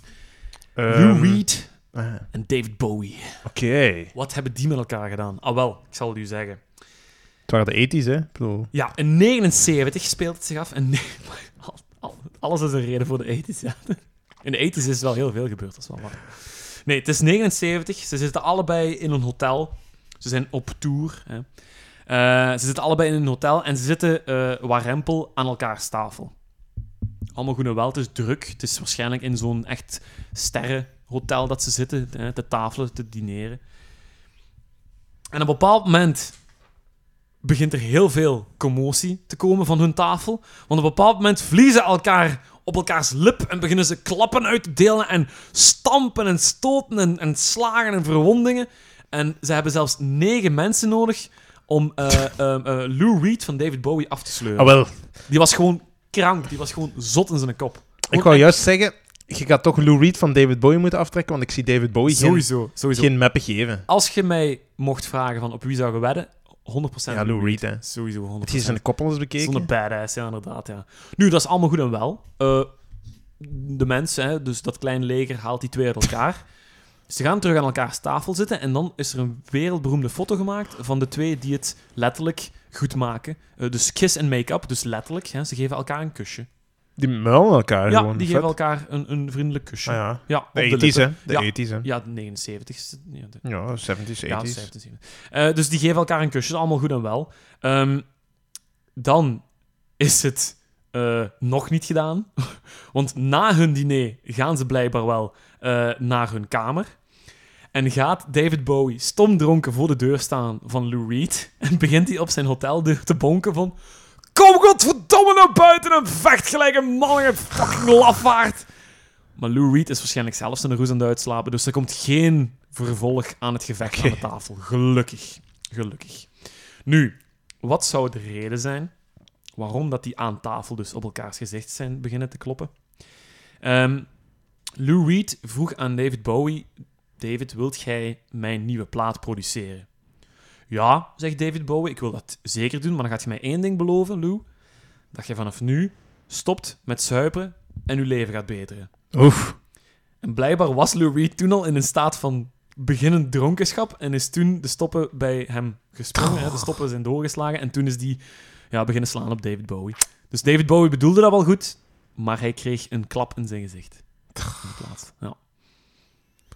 Lou Ehm, Reed ah, en David Bowie. Oké. Wat hebben die met elkaar gedaan? Ah wel, ik zal het u zeggen. Het waren de 80s, hè? Ja, in 79 speelt het zich af. En alles is een reden voor de 80s. Ja. In de 80s is wel heel veel gebeurd, dat is wel waar. Nee, het is 79. Ze zitten allebei in een hotel. Ze zijn op tour. Hè. Eh, ze zitten allebei in een hotel en ze zitten eh warempel aan elkaars tafel. Allemaal goed en wel, het is druk. Het is waarschijnlijk in zo'n echt sterrenhotel dat ze zitten, hè, te tafelen, te dineren. En op een bepaald moment begint er heel veel commotie te komen van hun tafel. Want op een bepaald moment vliezen elkaar op elkaars lip en beginnen ze klappen uit te delen en stampen en stoten en, en slagen en verwondingen. En ze hebben zelfs negen mensen nodig om eh, eh, eh, Lou Reed van David Bowie af te sleuren. Ah, wel. Die was gewoon krank, die was gewoon zot in zijn kop. Ik wou juist zeggen, je gaat toch Lou Reed van David Bowie moeten aftrekken, want ik zie David Bowie geen, Sowieso, sowieso. geen meppen geven. Als je mij mocht vragen van op wie zou je wedden, 100% Ja, Lou Reed, hè. Sowieso 100%. Het is zijn koppel eens bekeken. Zo'n badass, ja, inderdaad, ja. Nu, dat is allemaal goed en wel. Eh, de mensen, hè, dus dat kleine leger, haalt die twee uit elkaar. Ze gaan terug aan elkaars tafel zitten en dan is er een wereldberoemde foto gemaakt van de twee die het letterlijk goed maken. Eh, dus kiss en make-up, dus letterlijk. Hè, ze geven elkaar een kusje. Die muilen elkaar ja, gewoon. die vet. geven elkaar een, een vriendelijk kusje. Ah, ja. Ja, op De de 80s, hè. De Ja. 80s, hè. Ja, de 79 is het- ja, de- Ja, 70s, 80s. ja, 17, 17. Eh, dus die geven elkaar een kusje, allemaal goed en wel. Ehm, dan is het eh, nog niet gedaan. Want na hun diner gaan ze blijkbaar wel eh, naar hun kamer. En gaat David Bowie stomdronken voor de deur staan van Lou Reed. En begint hij op zijn hoteldeur te bonken van... Kom godverdomme naar buiten en vecht gelijk een man, fucking lafaard. Maar Lou Reed is waarschijnlijk zelfs in de roes aan het uitslapen. Dus er komt geen vervolg aan het gevecht aan de tafel. Gelukkig. Gelukkig. Nu, wat zou de reden zijn waarom dat die aan tafel dus op elkaars gezicht zijn beginnen te kloppen? Ehm, Lou Reed vroeg aan David Bowie David, wilt jij mijn nieuwe plaat produceren? Ja, zegt David Bowie, ik wil dat zeker doen, maar dan gaat je mij één ding beloven, Lou. Dat je vanaf nu stopt met zuipen en je leven gaat beteren. Oef. En blijkbaar was Lou Reed toen al in een staat van beginnend dronkenschap en is toen de stoppen bij hem gesprongen. Hè? De stoppen zijn doorgeslagen en toen is die ja, beginnen slaan op David Bowie. Dus David Bowie bedoelde dat wel goed, maar hij kreeg een klap in zijn gezicht. In plaats. Ja.